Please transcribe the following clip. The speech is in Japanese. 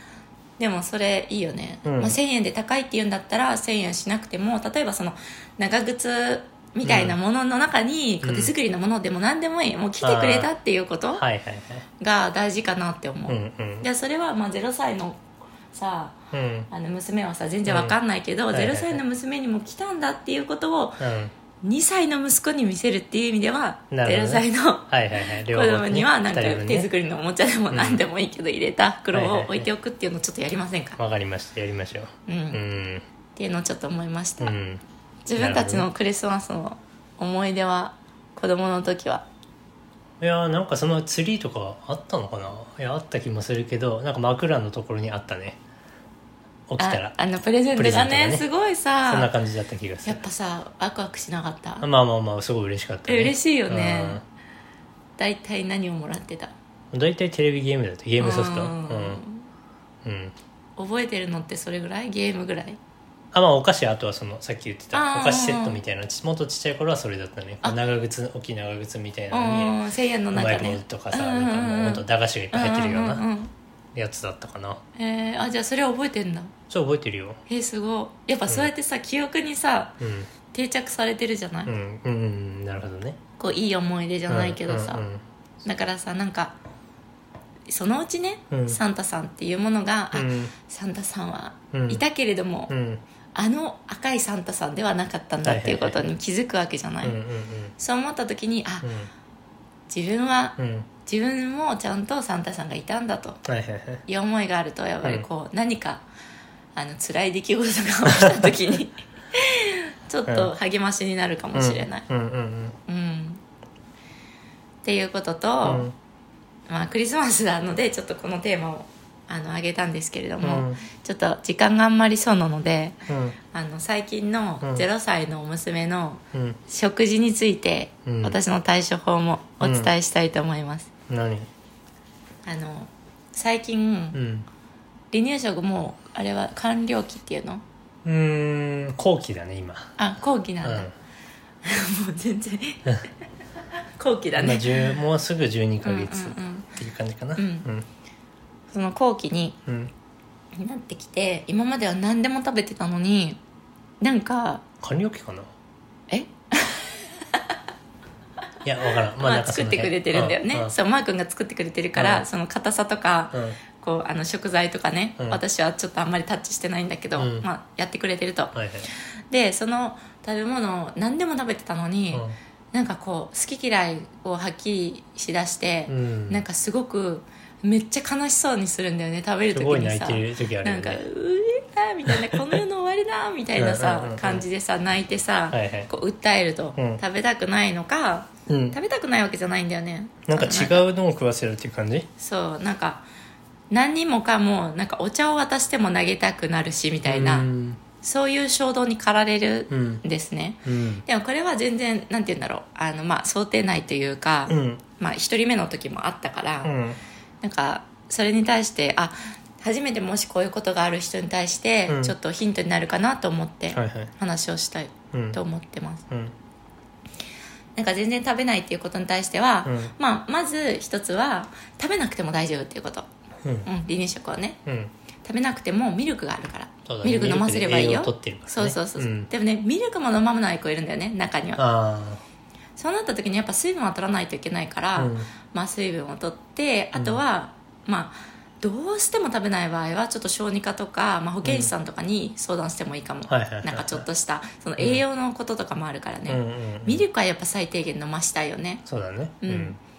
でもそれいいよね、うんまあ、1000円で高いって言うんだったら1000円しなくても例えばその長靴みたいなものの中に、うん手作りのものでも何でもいいもう来てくれたっていうことはいはいが大事かなって思う、はいうんうんでそれはまあ0歳のさうんあの娘はさ全然わかんないけど、うんはいは0いはい歳の娘にも来たんだっていうことをうん2歳の息子に見せるっていう意味では、な0るほどね歳のはいはいはい子両方ね供にはなんか二人分手ね作りのおもちゃでも何でもいいけど入れた袋はいはいをはい置いておくっていうのをちょっとやりませんか、わかりましたやりましょううんうっんていうのをちょっと思いました、うん自分たちのクリスマスの思い出は子供の時はいやーなんかそのツリーとかあったのかないやあった気もするけどなんか枕のところにあったね起きたあらあのプレゼントプレゼがントがねねすごいそんなさ感じだった気がすやるっぱさワクワクしなかったまあまあまあすごい嬉しかった、ね、え嬉しいよね大体何をもらってたうん大体テレビゲームだとゲームソフトううんん、うん、覚えてるのってそれぐらいゲームぐらいあまあお菓子あとはそのさっき言ってあーたお菓子セットみたいなちもっとちっちゃい頃はそれだったねこう長靴大きい長靴みたいなのにうん1000円のうま中い棒ねとかさ、うんなんかうんうんもうほんと駄菓子がいっぱい入ってるよううんうんなんやつだったかなうんえーあじゃあそれ覚えてんだちょ覚えてるよえー、すごいやっぱそうやってさ、記憶にさうん定着されてるじゃない、うんうんうんなるほどねこういい思い出じじゃないけどさ、うんうんだからさなんかそのうちね、うんサンタさんっていうものが、うあんサンタさんはうんいたけれども、うんうんあの赤いサンタさんではなかったんだっていうことに気づくわけじゃない、うんうんそう思った時にあ、うん自分はうんうん自分もちゃんとサンタさんがいたんだとはいはいはいいう思いがあるとやっぱりこう、何かあの辛い出来事が起きた時 にちょっと励ましになるかもしれない、うんうんうんうんっていうことと、うんまあ、クリスマスなのでちょっとこのテーマをあの上げたんですけれどうも、んちょっと時間があんまりそうなのでうんあの最近のうん0歳の娘のうん食事について、うん私の対処法もお伝えしたいと思います、何あの最近、うん離乳食もうあれは完了期っていうのうーん後期だね今あ後期なんだ、もう全然 後期だうん、今ね10もうすぐ12ヶ月うんうんうんっていう感じかなううんんその後期にうんなってきて今までは何でも食べてたのになんか管理期かなえいやわからんまあ、なんか作そのってくれてるんだよね、ううんそうマー君が作ってくれてるから、うんその硬さとか、うんこうあの食材とかね、うん私はちょっとあんまりタッチしてないんだけど、うんまあ、やってくれてると、はいはいでその食べ物を何でも食べてたのに、うんなんかこう好き嫌いをはっきりしだして、うんなんかすごくめっちゃ悲しそうにするんだよね食べるす時ごいに泣いさ、てる時あるなよんか「うねえだ」みたいな「この世の終わりだ」みたいなうんうんうんさうん感じでさ泣いてさ、はいはいこう訴えると、うん食べたくないのかうん食べたくないわけじゃないんだよねなんかその違うのを食わせるっていう感じそうなんか何人もかもなんかお茶を渡しても投げたくなるしみたいな、うんそういう衝動に駆られるうんんですね、うんでもこれは全然なんて言うんだろうあの、まあ、想定内というか、うんまあ、1人目の時もあったから、うんなんかそれに対してあ初めてもしこういうことがある人に対してうんちょっとヒントになるかなと思ってはいはい話をしたいうんと思ってます、うんなんか全然食べないっていうことに対しては、うんまあ、まず一つは食べなくても大丈夫っていうこと、うんうん、離乳食をねうん食べなくてもミルクがあるから、そうだねミルク飲ませればいいミよルクで栄養を取ってるからねそうそうそう、うんでもねミルクも飲まない子いるんだよね中にはあそうなった時にやっぱ水分は取らないといけないかあら、うんまあ、水分を取ってあとは、まあどうしても食べない場合はちょっと小児科とか、まあ、保健師さんとかに相談してもいいかも、んはいはいはいはいなんかちょっとしたその栄養のこととかもあるからね、うんうんミルクはやっぱ最低限飲ましたいよねそうだねうん